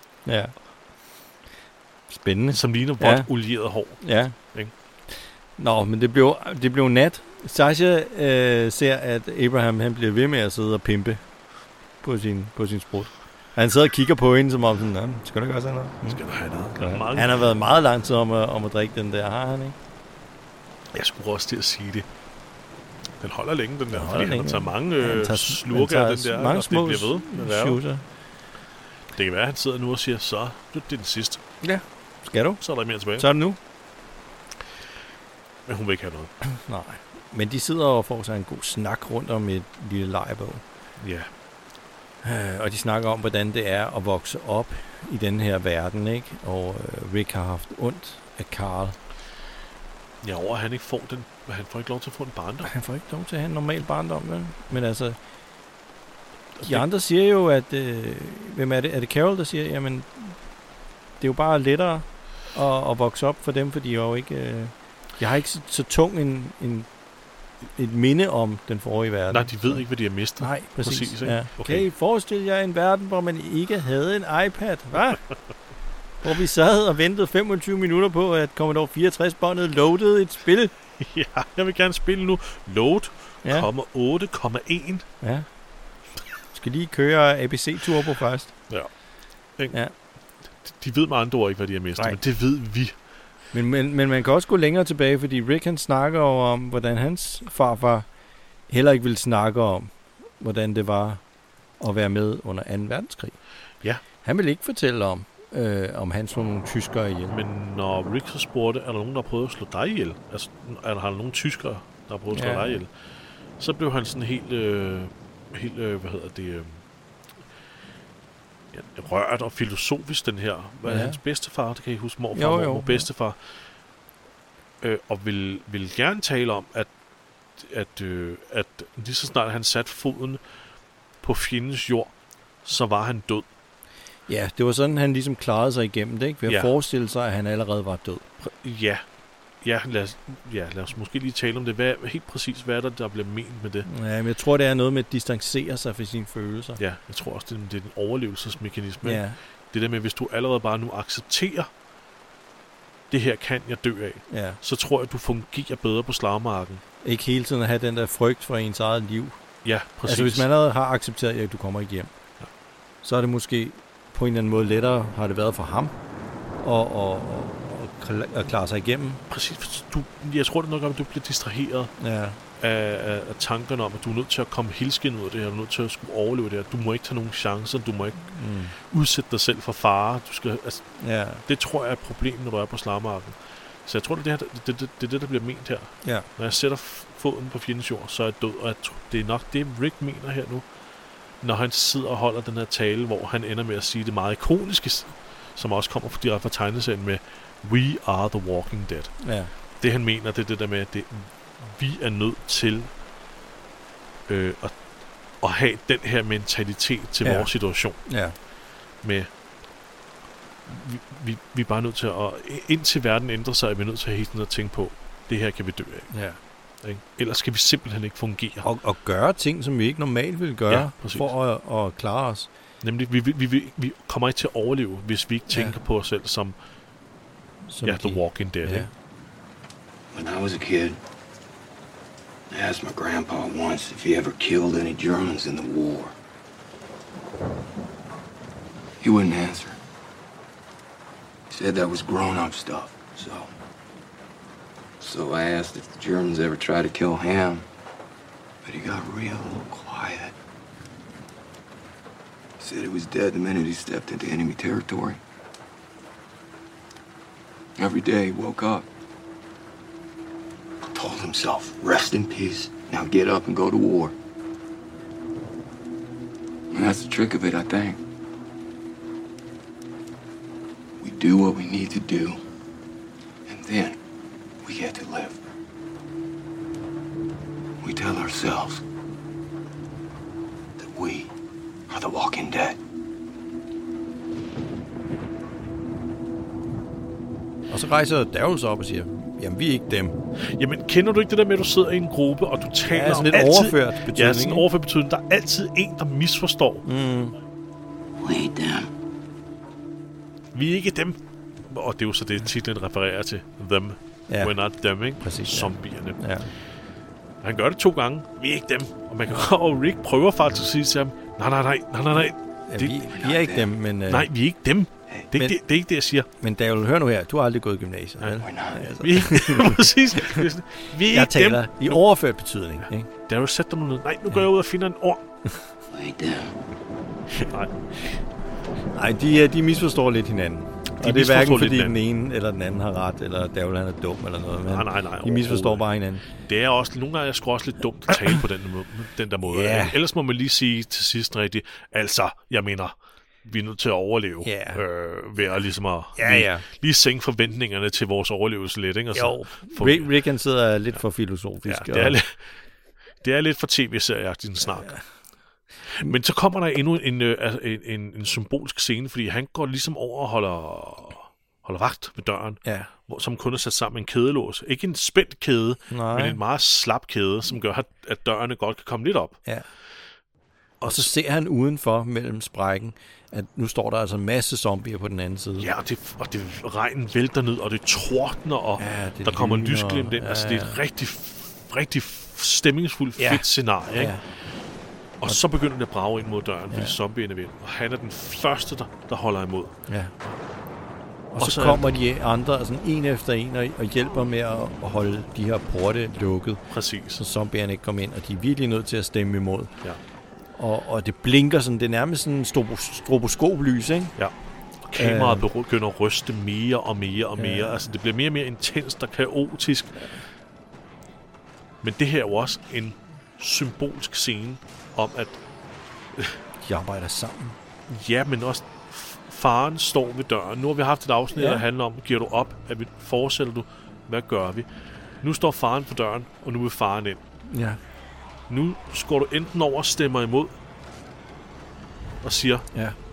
ja. Spændende. Som ligner Ja. vådt olieret hår. Ja. Ikke? Nå, men det blev, det blev nat. Sasha øh, ser, at Abraham han bliver ved med at sidde og pimpe på sin, på sin sprut. Han sidder og kigger på hende, som om sådan, "Nå, skal du ikke også have noget? Mm. Skal du have noget? Ja. Han har været meget lang tid om at, om at drikke den der, har han ikke? Jeg skulle også til at sige det. Den holder længe, den der. holder Fordi han længe. har taget mange Han øh, tager- slurker han af den tager der. mange små det bliver ved. Det kan være, at han sidder nu og siger, så det er den sidste. Skal du? Så er der ikke mere tilbage. Så er det nu? Men hun vil ikke have noget. Nej. Men de sidder og får sig en god snak rundt om et lille lejebog. Ja. Øh, Og de snakker om, hvordan det er at vokse op i den her verden, ikke? Og øh, Rick har haft ondt af Carl. Ja, over at han ikke får den. Han får ikke lov til at få en barndom. Han får ikke lov til at have en normal barndom, vel? Men altså, de andre siger jo, at... Øh, hvem er det? Er det Carol, der siger, jamen, det er jo bare lettere at, at vokse op for dem, for de er jo ikke... Øh, de har ikke så, så tung en, en, et minde om den forrige verden. Nej, de ved ikke, hvad de har mistet. Nej, præcis. Præcis, ikke? ja. Okay. Kan I forestille jer en verden, hvor man ikke havde en iPad? Hvad? hvor vi sad og ventede 25 minutter på, at Commodore 64-båndet loadede et spil. ja, jeg vil gerne spille nu. Load, Ja. komma 8,1. ja. Skal lige køre ABC Turbo først. De ved med andre ord ikke, hvad de har mistet, Nej. men det ved vi. Men, men, men man kan også gå længere tilbage, fordi Rick han snakker om, hvordan hans farfar heller ikke ville snakke om, hvordan det var at være med under 2. verdenskrig. Ja. Han ville ikke fortælle om, øh, om han slog nogle tyskere ihjel. Men når Rick så spurgte, er der nogen, der har prøvet at slå dig ihjel? Altså, er der, har der nogen tyskere, der har prøvet at slå Ja. dig ihjel? Så blev han sådan helt, øh, helt øh, hvad hedder det, øh, rørt og filosofisk, den her. Hvad er Ja. hans bedstefar? Det kan I huske, morfar, Jo, jo, mormor, bedstefar. Øh, og vil, vil gerne tale om, at, at, øh, at lige så snart han satte foden på fjendens jord, så var han død. Ja, det var sådan, han ligesom klarede sig igennem det, ikke? Ved at Ja. forestille sig, at han allerede var død. Ja. Ja lad, os, ja, lad os måske lige tale om det. Hvad, helt præcis, hvad er der, der bliver ment med det? Ja, men jeg tror, det er noget med at distancere sig fra sine følelser. Ja, jeg tror også, det, er- det er en overlevelsesmekanisme. Ja, Det der med, hvis du allerede bare nu accepterer, det her kan jeg dø af, ja. så tror jeg, du fungerer bedre på slagmarken. Ikke hele tiden at have den der frygt for ens eget liv. Ja, præcis. Altså hvis man allerede har accepteret, at du kommer ikke hjem, Ja. så er det måske på en eller anden måde lettere, har det været for ham, at, at, at, klare sig igennem. Præcis. Du, jeg tror det nok, at du bliver distraheret Ja, af, af, af tankerne om, at du er nødt til at komme helskin ud af det her. Du er nødt til at skulle overleve det her. Du må ikke tage nogen chancer. Du må ikke mm. udsætte dig selv for fare. Du skal, altså, ja. det tror jeg er et problem, når du er på slagmarken. Så jeg tror, det er det, her, det, det, det, er det der bliver ment her. Ja. Når jeg sætter foden på fjendens jord, så er jeg død. Og jeg tror, det er nok det, Rick mener her nu. Når han sidder og holder den her tale, hvor han ender med at sige det meget ikoniske, som også kommer direkte fra tegneserien med We are the walking dead. Ja. Det han mener, det er det der med, at det, vi er nødt til øh, at, at have den her mentalitet til Ja. vores situation Ja. med vi, vi, vi er bare nødt til at indtil verden ændrer sig, er vi nødt til at hele tiden at tænke på, det her kan vi dø af. ja. Ikke? Ellers skal vi simpelthen ikke fungere. Og, og gøre ting, som vi ikke normalt ville gøre, Ja, præcis. for at, at klare os. Nemlig, vi, vi, vi, vi, kommer ikke til at overleve, hvis vi ikke Ja. tænker på os selv som, Som ja, The Walking Dead. Eh? Ja. When I was a kid, I asked my grandpa once if he ever killed any Germans in the war. He wouldn't answer. He said that was grown up stuff, so. So I asked if the Germans ever tried to kill him, but he got real quiet. He said he was dead the minute he stepped into enemy territory. Every day he woke up, told himself, rest in peace. Now get up and go to war. And that's the trick of it, I think. We do what we need to do, and then we get to live. We tell ourselves that we are the walking dead. Og så rejser Daryl sig op og siger, jamen vi er ikke dem. Jamen, kender du ikke det der med, at du sidder i en gruppe, og du taler Ja, sådan om lidt altid... overført betydning, Ja, sådan overført betydning. Der er altid en, der misforstår. Mm. We ain't them. Vi er ikke dem. Og det er jo så det, titlen refererer til. Them. Ja. We're not them, ikke? Præcis. Zombierne. Ja. Han gør det to gange. Vi er ikke dem. Og, man kan, og Rick prøver faktisk at sige til ham, nej, nej, nej, nej, nej, nej. Ja, Det- vi, vi er ikke dem, men, øh, Nej, vi er ikke dem. Det er, Men- ikke, det, det er ikke det, jeg siger. men Daryl, hør nu her, du har aldrig gået i gymnasiet, vel? We're not. Altså, Vi er ikke, præcis. Er Vi er jeg ikke taler dem. i overført betydning, ikke? Der er jo sat dig nu ned. Nej, nu går jeg ud og finder en ord. Nej, Nej, de, øh, de misforstår lidt hinanden. Og det er hverken fordi den ene eller den anden har ret, eller Daryl han er dum eller noget. Men Nej, nej, nej, De misforstår bare hinanden. det er også, nogle gange er jeg sgu også lidt dumt at tale på den, måde, den der måde. Ja. Ellers må man lige sige til sidst rigtigt, altså, jeg mener, vi er nødt til at overleve. Ja. Øh, ved at ligesom at Ja, lige, ja. lige sænke forventningerne til vores overlevelse lidt. Ikke? Og så Jo, få- Rick, Rick han sidder lidt for filosofisk. Ja, det, er lidt, det er lidt for tv-serieagtigt en snak. Men så kommer der endnu en, øh, altså, en, en, en symbolsk scene, fordi han går ligesom over og holder, holder vagt ved døren, Ja, hvor, som kun er sat sammen med en kædelås. Ikke en spændt kæde, Nej. men en meget slap kæde, som gør, at, at dørene godt kan komme lidt op. ja. Og så ser han udenfor mellem sprækken, at nu står der altså en masse zombier på den anden side. Ja, og det, og det regnen vælter ned, og det tordner, og Ja, det der kommer lysglimt ind. ja, altså, det er et rigtig, rigtig stemningsfuldt, Ja. fedt scenarie. Ikke? Ja. Og så begynder det at brage ind mod døren, fordi Ja. zombierne vil. Og han er den første, der, der holder imod. Ja. Og, Og så, så er- kommer de andre sådan en efter en og, og hjælper med at, at holde de her porte lukket, Præcis. så zombierne ikke kommer ind, og de er virkelig nødt til at stemme imod. Ja. Og, og det blinker sådan, det er nærmest sådan en strobo- stroboskoplys, ikke? Ja. Og kameraet Øh. begynder at ryste mere og mere og mere. Ja. Altså, det bliver mere og mere intenst og kaotisk. Men det her er jo også en symbolsk scene om, at De arbejder sammen. ja, men også faren står ved døren. Nu har vi haft et afsnit, Ja. der handler om, giver du op? Er vi, fortsætter du? Hvad gør vi? Nu står faren på døren, og nu vil faren ind. Ja. Nu går du enten over og stemmer imod, og siger, Ja.